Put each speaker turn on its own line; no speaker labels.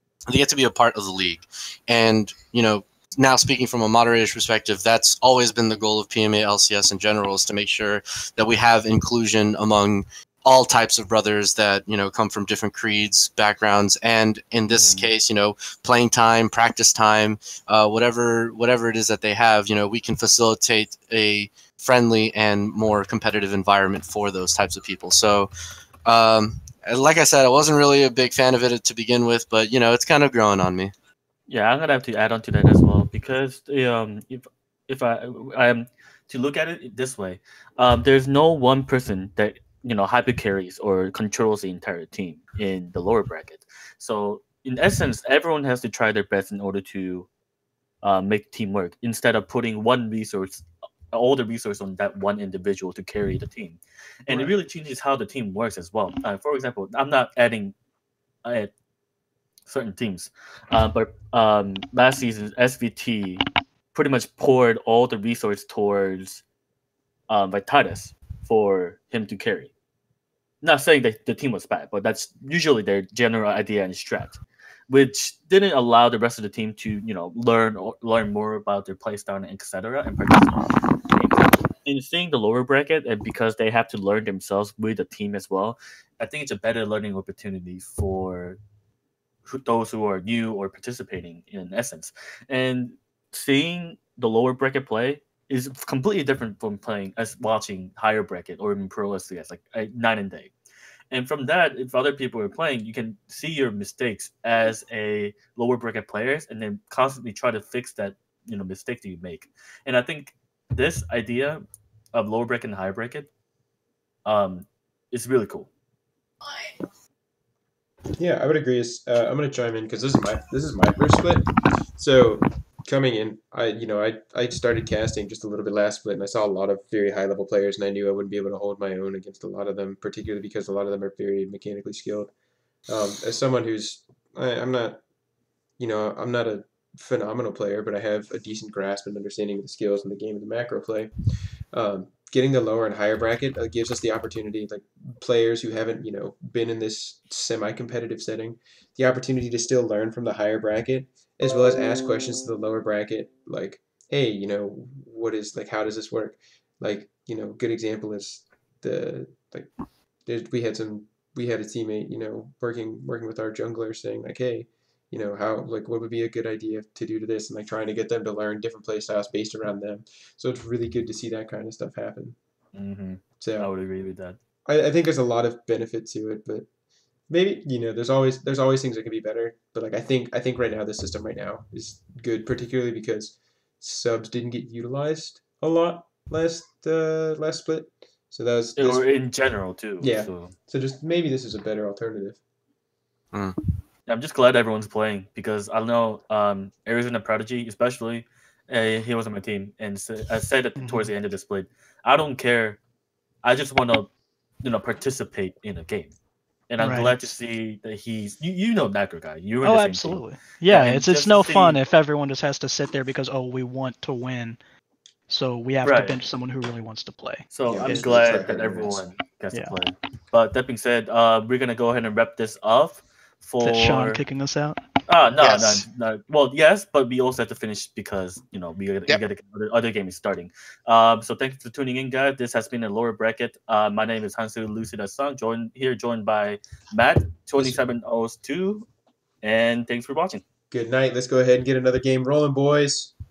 they get to be a part of the league. And, you know, now speaking from a moderator's perspective, that's always been the goal of PMA LCS in general is to make sure that we have inclusion among all types of brothers that, you know, come from different creeds, backgrounds, and in this
Mhm.
case, you know, playing time, practice time, uh, whatever whatever it is that they have, you know, we can facilitate a friendly and more competitive environment for those types of people. So um, like I said, I wasn't really a big fan of it to begin with, but you know, it's kind of growing on me.
Yeah, I'm gonna have to add on to that as well because um if if I um to look at it this way, um there's no one person that you know hyper carries or controls the entire team in the lower bracket. So in essence, everyone has to try their best in order to uh, make team work instead of putting one resource all the resource on that one individual to carry the team. And it really changes how the team works as well. Uh, for example i'm not adding uh, certain teams uh, but um, last season svt pretty much poured all the resource towards um, Vitalis for him to carry. Not saying that the team was bad but that's usually their general idea and strat which didn't allow the rest of the team to you know learn or learn more about their playstyle and etc and in seeing the lower bracket and because they have to learn themselves with the team as well i think it's a better learning opportunity for those who are new or participating in essence. And seeing the lower bracket play is completely different from playing as watching higher bracket or even pro LCS like night and day and from that if other people are playing you can see your mistakes as a lower bracket players and then constantly try to fix that you know mistake that you make and i think this idea of lower bracket and higher bracket um is really cool
Yeah, I would agree. Uh, I'm gonna chime in because this is my this is my first split. So coming in, I you know I I started casting just a little bit last split, and I saw a lot of very high level players, and I knew I wouldn't be able to hold my own against a lot of them, particularly because a lot of them are very mechanically skilled. Um, as someone who's I, I'm not, you know, I'm not a phenomenal player, but I have a decent grasp and understanding of the skills and the game of the macro play. Um, getting the lower and higher bracket uh, gives us the opportunity, like players who haven't, you know, been in this semi-competitive setting, the opportunity to still learn from the higher bracket as well as ask questions to the lower bracket, like, hey, you know, what is like, how does this work? Like, you know, good example is the like, there's, we had some, we had a teammate, you know, working working with our jungler, saying like, hey, you know, how like what would be a good idea to do to this, and like trying to get them to learn different play styles based around them. So it's really good to see that kind of stuff happen.
hmm
So i
would agree with that
I, I think there's a lot of benefit to it, but maybe you know there's always there's always things that can be better. But like I think I think right now the system right now is good, particularly because subs didn't get utilized a lot last uh, last split. So that was this,
or in general too
Yeah.
so
so just maybe this is a better alternative.
I'm just glad everyone's playing because I know um, Arizona Prodigy, especially, uh, he was on my team, and so I said it towards the end of the split. I don't care. I just want to, you know, participate in a game, and I'm
Right.
glad to see that he's. You, you know, Macro guy. You were
Oh,
the same team.
absolutely. Yeah,
and
it's it's no
to
fun if everyone just has to sit there because oh we want to win, so we have
Right.
to bench someone who really wants to play.
So
Yeah,
I'm glad
it's
that everyone gets
Yeah.
to play. But that being said, uh, we're gonna go ahead and wrap this up. For
Is that Sean kicking us out?
Ah, no,
Yes.
no, no. Well, yes, but we also have to finish because you know we gotta,
Yep.
gotta other, other game is starting. Um, so thank you for tuning in, guys. This has been a lower bracket. Uh, my name is Hansu Lucida Sung. Joined here, joined by Matt twenty seven oh two, and thanks for watching.
Good night. Let's go ahead and get another game rolling, boys.